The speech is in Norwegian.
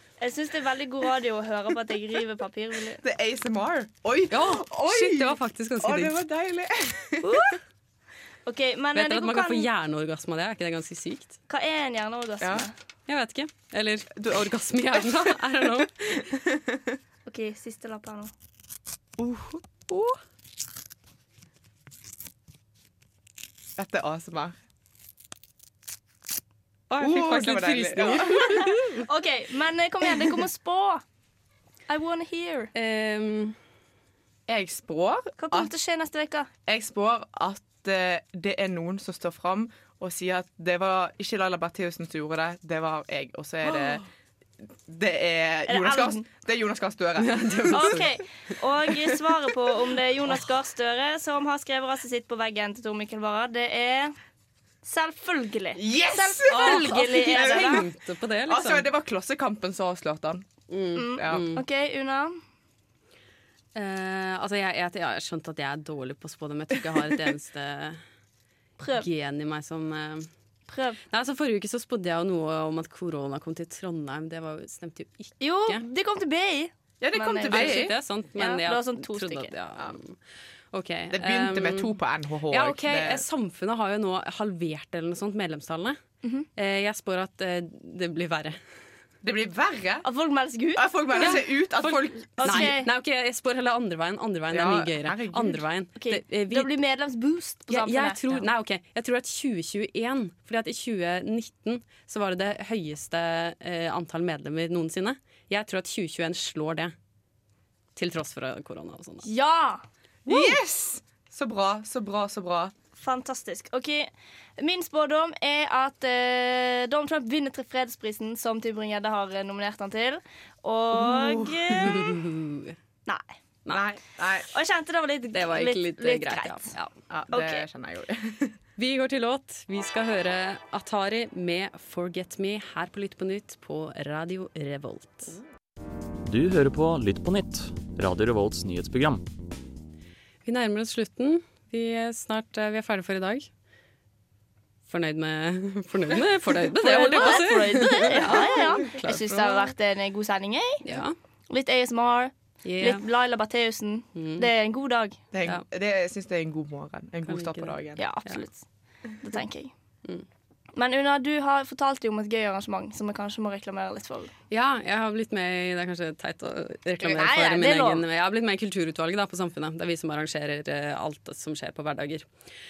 Jeg syns det er veldig god radio å høre på at jeg river papir. Vil- Det er ASMR. Oi! ja, Oi! shit, det var faktisk Å, ganske det digg. var deilig. Ok, men eh, Vet dere at dere man kan kan, få hjerneorgasme av det? Er ikke det ganske sykt? Hva er en hjerneorgasme? Ja. Jeg vet ikke. Eller du, orgasme i hjernen, da. I don't know. OK, siste lapp her nå. Dette er ASMR. Å, jeg fikk Å, faktisk Oh, det var litt deilig. frysninger. Mm. OK, men eh, kom igjen, dere må spå. I wanna hear. Ehm, Jeg spår Hva Ah. kommer at, til å skje neste uke? jeg spår at eh, det er noen som står fram og sier at det var ikke Laila Bertheussen som gjorde det, det var jeg. Og så er det det er det Jonas Gahr Ellen? det er Jonas Gahr Støre. OK. Og svaret på om det er Jonas Gahr Støre som har skrevet rasset sitt på veggen til Tor Mikkel Wara, det er Selvfølgelig. Yes! Ah, Selvfølgelig er det det. tenkte på det, liksom. Altså, det var Klassekampen som avslørte han. Ja. OK, Una. Eh, altså jeg, jeg, jeg har skjønt at jeg er dårlig på å spå det, men jeg tror ikke jeg har et eneste Prøv. gen i meg som eh. Prøv. Nei, altså Forrige uke så spådde jeg jo noe om at korona kom til Trondheim. Det var, jo- stemte jo ikke. Jo, det kom til BI. ja, det Men eh, kom jeg- til Nei, shit, BI. det er sant, men Ja, jeg det var sånn to trodde stykker. at ja. OK. Det begynte ehm, med to på NHH. Ja, ok, Det- eh, Samfunnet har jo nå halvert eller noe sånt medlemstallene. Mhm. Eh, jeg spår at eh, det blir verre. Det blir verre. At folk melder seg ut. At folk melder seg ut. At folk Ok. Nei, nei, ok, jeg spår heller andre veien. Andre veien er Ja, mye gøyere. herregud. Andre veien. Ok, Det- eh, vi- Da blir medlemsboost på Jeg, samfunnet. jeg, tror, nei, ok, jeg tror at 2021 Fordi at i 2019 så var det det høyeste eh, antall medlemmer noensinne. Jeg tror at 2021 slår det. Til tross for eh, korona og sånn. da. Ja! Yes! Så bra, så bra, så bra. Fantastisk. Ok, Min spådom er at eh, Donald Trump vinner tre fredsprisen som Tybring-Gjedde har eh, nominert han til. Og Uh. eh, Nei. Nei, nei. Og jeg kjente det var litt, Det var egentlig litt, eh, greit. Ja. Ja. Ja, det Ok. kjenner jeg jo. Vi går til låt. Vi skal høre Atari med 'Forget Me' her på Lytt på nytt på Radio Revolt. Du hører på Lytt på nytt, Radio Revolts nyhetsprogram. Vi nærmer oss slutten. Vi er snart eh, vi er ferdige for i dag. Fornøyd med Fornøyd med, fornøyd med det, holdt jeg på å si. Ja, ja, ja. Jeg syns det har vært en god sending. Jeg. Ja. Litt ASMR, Yeah. litt Laila Bertheussen. Det er en god dag. Det er, Mm. Ja. en- det, jeg syns det er en god morgen. En god vi start ikke på det? dagen. Ja, absolutt. Det tenker jeg. Mm. Men Una, du har fortalt jo om et gøy arrangement som vi kanskje må reklamere litt for. Ja, jeg har blitt med i Det er kanskje teit å reklamere Nei, for nei, min det er lov. egen Jeg har blitt med i Kulturutvalget da, på Samfunnet. Det er vi som arrangerer eh, alt som skjer på hverdager.